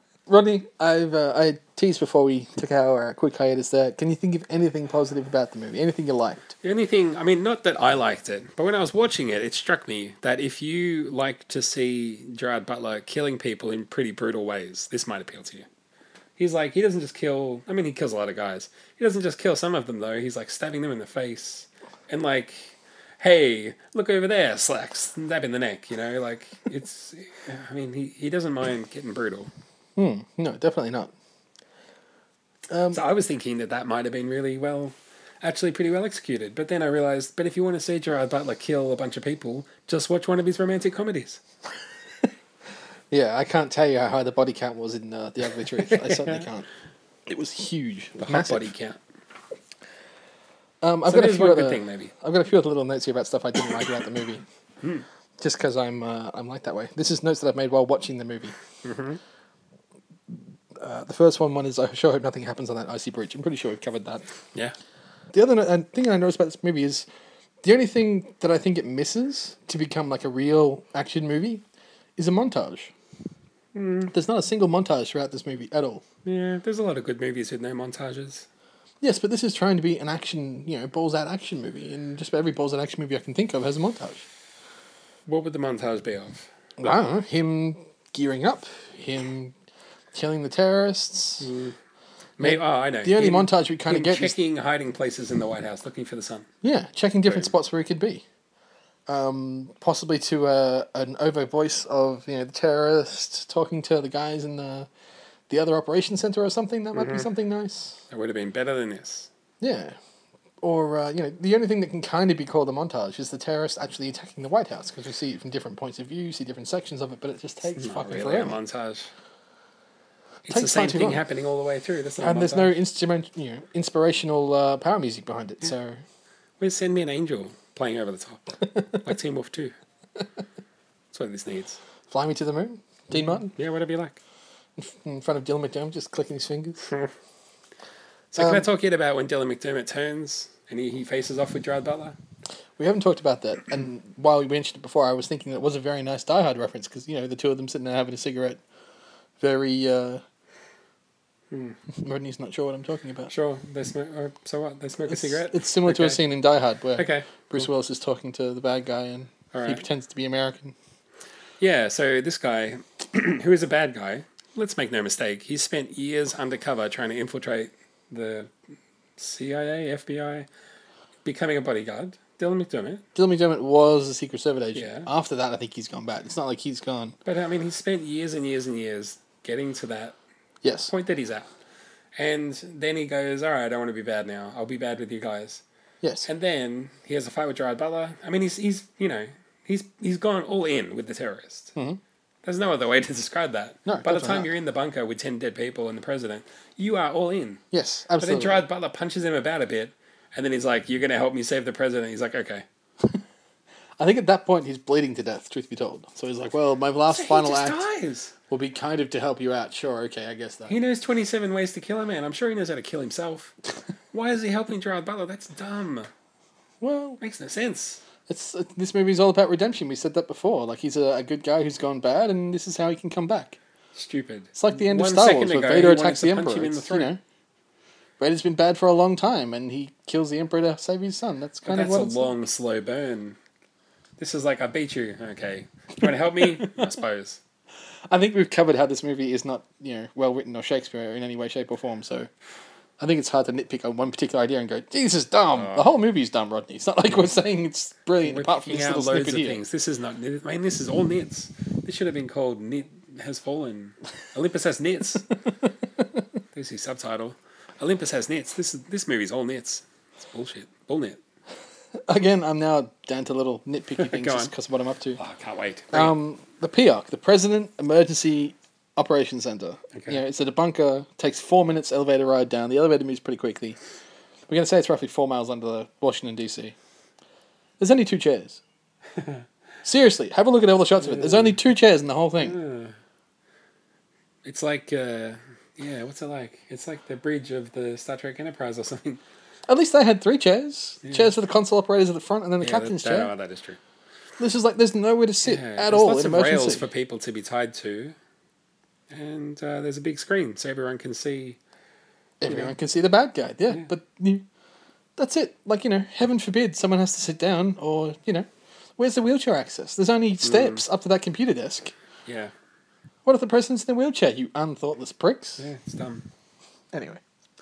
Rodney, I've uh, I teased before we took our uh, quick hiatus there. Can you think of anything positive about the movie? Anything you liked? The only thing, I mean, not that I liked it, but when I was watching it, it struck me that if you like to see Gerard Butler killing people in pretty brutal ways, this might appeal to you. He's like, he doesn't just kill, I mean, he kills a lot of guys. He doesn't just kill some of them, though. He's like stabbing them in the face and like, hey, look over there, slack, stab in the neck, you know? Like, it's, I mean, he, he doesn't mind getting brutal. No, definitely not. So I was thinking that that might have been really well, actually pretty well executed. But then I realized, but if you want to see Gerard Butler kill a bunch of people, just watch one of his romantic comedies. Yeah, I can't tell you how high the body count was in uh, The Ugly Truth. I certainly can't. It was huge. The hot massive. body count. Um, I've got So a there's few one other, good thing, maybe. I've got a few other little notes here about stuff I didn't like about the movie. Just because I'm uh, I'm like that way. This is notes that I've made while watching the movie. Uh, the first one one is I sure hope nothing happens on that icy bridge. I'm pretty sure we've covered that. Yeah. The other no- uh, thing I noticed about this movie is the only thing that I think it misses to become like a real action movie is a montage. There's not a single montage throughout this movie at all. Yeah, there's a lot of good movies with no montages. Yes, but this is trying to be an action, you know, balls out action movie, and just about every balls out action movie I can think of has a montage. What would the montage be of? I don't know, him gearing up, him killing the terrorists. Mm. Maybe, oh, I know. The only Him- montage we kinda him get is- checking hiding places in the White House, looking for the sun. Yeah, checking different Boom. spots where he could be. Um, possibly to uh, an over voice of you know the terrorist talking to the guys in the the other operation center or something. That might Mm-hmm. be something nice. That would have been better than this. Yeah. Or uh, you know the only thing that can kind of be called a montage is the terrorist actually attacking the White House because we see it from different points of view, see different sections of it, but it just takes Not fucking really a forever. montage. Takes It's the far same too thing long. happening all the way through. That's not And a there's no montage. instrument, you know, inspirational uh, power music behind it. So Where's Send Me an Angel playing over the top? like Team Wolf 2. That's what this needs. fly me to the moon, Dean Martin Yeah, whatever you like. in front of Dylan McDermott just clicking his fingers. So can I Um, talk yet about when Dylan McDermott turns and he, he faces off with Gerard Butler? We haven't talked about that, and while we mentioned it before, I was thinking that it was a very nice Die Hard reference because you know the two of them sitting there having a cigarette. Very. uh Rodney's not sure what I'm talking about. Hmm. Sure, they smoke. Or so what? They smoke It's, a cigarette. it's similar to a Okay. scene in Die Hard where Okay. Bruce Willis is talking to the bad guy and All he right. pretends to be American. Yeah. So this guy, who is a bad guy, let's make no mistake, he spent years undercover trying to infiltrate the CIA, FBI, becoming a bodyguard. Dylan McDermott. Dylan McDermott was a Secret Service agent. Yeah. After that, I think he's gone back. It's not like he's gone. But I mean, he spent years and years and years getting to that Yes. point that he's at. And then he goes, All right, I want to be bad now. I'll be bad with you guys. Yes. And then he has a fight with Gerard Butler. I mean, he's, he's you know, he's he's gone all in with the terrorist. There's no other way to describe that. Mm-hmm. No, By the definitely time not. you're in the bunker with 10 dead people and the president, you are all in. Yes, But then absolutely. Gerard Butler punches him about a bit, and then he's like, You're going to help me save the president. He's like, Okay. I think at that point he's bleeding to death. Truth be told, so he's like, "Well, my last He final just act dies. will be kind of to help you out." Sure, okay, I guess that. He knows 27 ways to kill a man. I'm sure he knows how to kill himself. Why is he helping Gerard Butler? That's dumb. Well, Makes no sense. it's it, this movie's all about redemption. We said that before. Like he's a, a good guy who's gone bad, and this is how he can come back. Stupid. It's like the end One of Star second Wars, where ago, Vader he wanted attacks to the punch Emperor. him in the It's, you throat. know, Vader's been bad for a long time, and he kills the Emperor to save his son. That's But kind that's of a what. it's- long, slow burn. This is like, I beat you. Okay. You want to help me? I suppose. I think we've covered how this movie is not you know well written or Shakespeare in any way, shape, or form. So. I think it's hard to nitpick on one particular idea and go, "Jesus, dumb." the whole movie's dumb, Rodney. It's not like we're saying it's brilliant Uh, We're apart from picking this out little loads snippet of here. things. This is not. I mean, this is all nits. This should have been called "Nit Has Fallen." Olympus has nits. There's the subtitle. Olympus has nits. This is this movie's all nits. It's bullshit. Bull nit. Again, I'm now down to little nitpicky things Go just on. because of what I'm up to. Oh, I can't wait. Bring it. Um, the PIOC, the President Emergency Operations Center. Okay. You know, it's a debunker, takes four minutes elevator ride down. The elevator moves pretty quickly. We're going to say it's roughly four miles under the Washington, D.C. There's only two chairs. Seriously, have a look at all the shots of it. There's only two chairs in the whole thing. it's like, uh, yeah, what's it like? It's like the bridge of the Star Trek Enterprise or something. At least they had three chairs. Chairs for the console operators at the front and then the Yeah, captain's that, chair. oh, that is true. This is like, there's nowhere to sit Yeah, at there's all Lots in of emergency. rails for people to be tied to, and uh, there's a big screen so everyone can see. Everyone can see the bad guy. Yeah, but you, that's it. Like you know, heaven forbid someone has to sit down, or you know, where's the wheelchair access? There's only steps up to that computer desk. Yeah, What if the president's in a wheelchair? You unthoughtless pricks. yeah, it's dumb. Anyway,